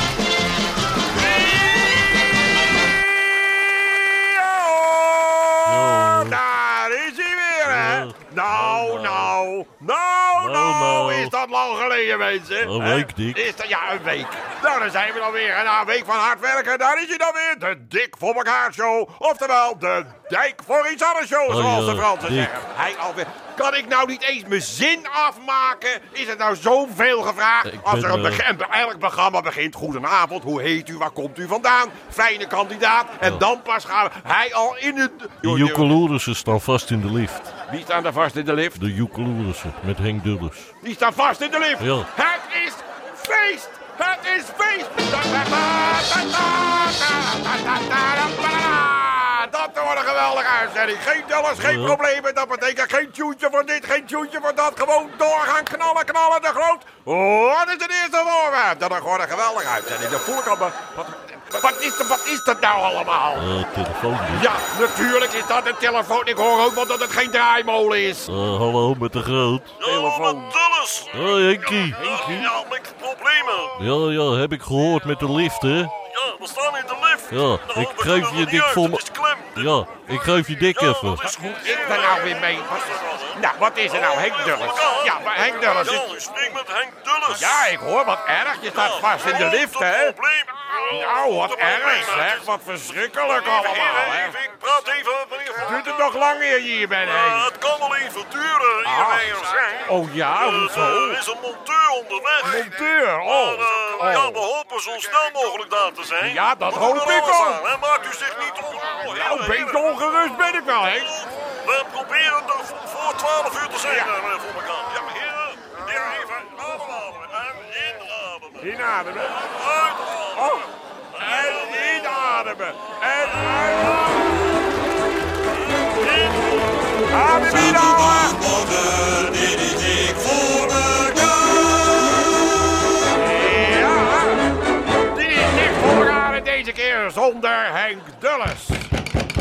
Ja, Daar is hij weer, hè? Ja. Nou, Nou, nou, nou, Nou, nou, nou. is dat lang geleden, mensen? Een hè? week, Dick. Is dat, ja, een week. Nou, daar zijn we dan weer. En na een week van hard werken, daar is hij dan weer. De Dik voor elkaar show. Oftewel, de Dijk voor iets anders show, Oh, zoals ja, de Fransen Dick. zeggen. Hij alweer. Kan ik nou niet eens mijn zin afmaken? Is het nou zoveel gevraagd? Ik Als ben, er een eh, begin- en elk programma begint. Goedenavond, hoe heet u, waar komt u vandaan? Fijne kandidaat. En dan pas gaan we. Hij al in het... De Joekeloerissen staan vast in de lift. Die staan daar vast in de lift. De Joekeloerissen met Henk Dulles. Die staan vast in de lift. Ja. Het is feest. Het is feest. Da, da, da, da, da, da, da, da, da, da, da. Dat wordt een geweldige uitzending. Geen tellers, geen Ja. problemen. Dat betekent geen tuintje voor dit, geen tuintje voor dat. Gewoon doorgaan, knallen, knallen, de groot. Wat is het eerste voorwerp? Dat wordt een geweldige uitzending. Dat voel ik al me. Wat, wat, is, dat- wat is dat nou allemaal? Eh, telefoon Dick. Ja, natuurlijk is dat een telefoon. Ik hoor ook wel dat het geen draaimolen is. Eh, hallo met de groot. Telefoon. Hoi Henkie. Oh, Ja, met problemen. Ja, ja, heb ik gehoord met de lift, hè? Ja, we staan in de lift. Ja, Nou, ik we geef kunnen je er dik niet uit, voor het me- is klem. Ja, ik geef je dik Ja, even. dat is goed. Ik ben nou weer mee. Wat is er? Nou, wat is er nou? Henk Dulles. Ja, maar Henk Dulles is... Ja, ik spreek met Henk Dulles. Ja, ik hoor wat erg. Je staat vast in de lift, hè? Nou, wat erg, zeg. Wat verschrikkelijk allemaal, hè? Even, ik praat even, meneer Van Duurt het nog lang eer je hier bent, Eh, Henk? Het kan wel even duren, hier Ah. meneer. Oh ja, Eh, hoezo? Er is een monteur onderweg. Monteur, Maar, oh. eh, Ja, we oh. hopen zo snel mogelijk daar te zijn. Ja, dat We doen hoop er ik alles ook. aan, hè. Maakt u zich niet ongerust. Nou, een beetje ongerust ben ik wel, Henk. We proberen er voor- voor 12 uur te zijn, Ja. eh, voor elkaar. Ja, heren, heren, even ademen en inademen. Inademen. Uitademen. Oh. En inademen. En uitademen. Adem inademen. Ja, dit is Dick Voorraad en deze keer zonder Henk Dulles.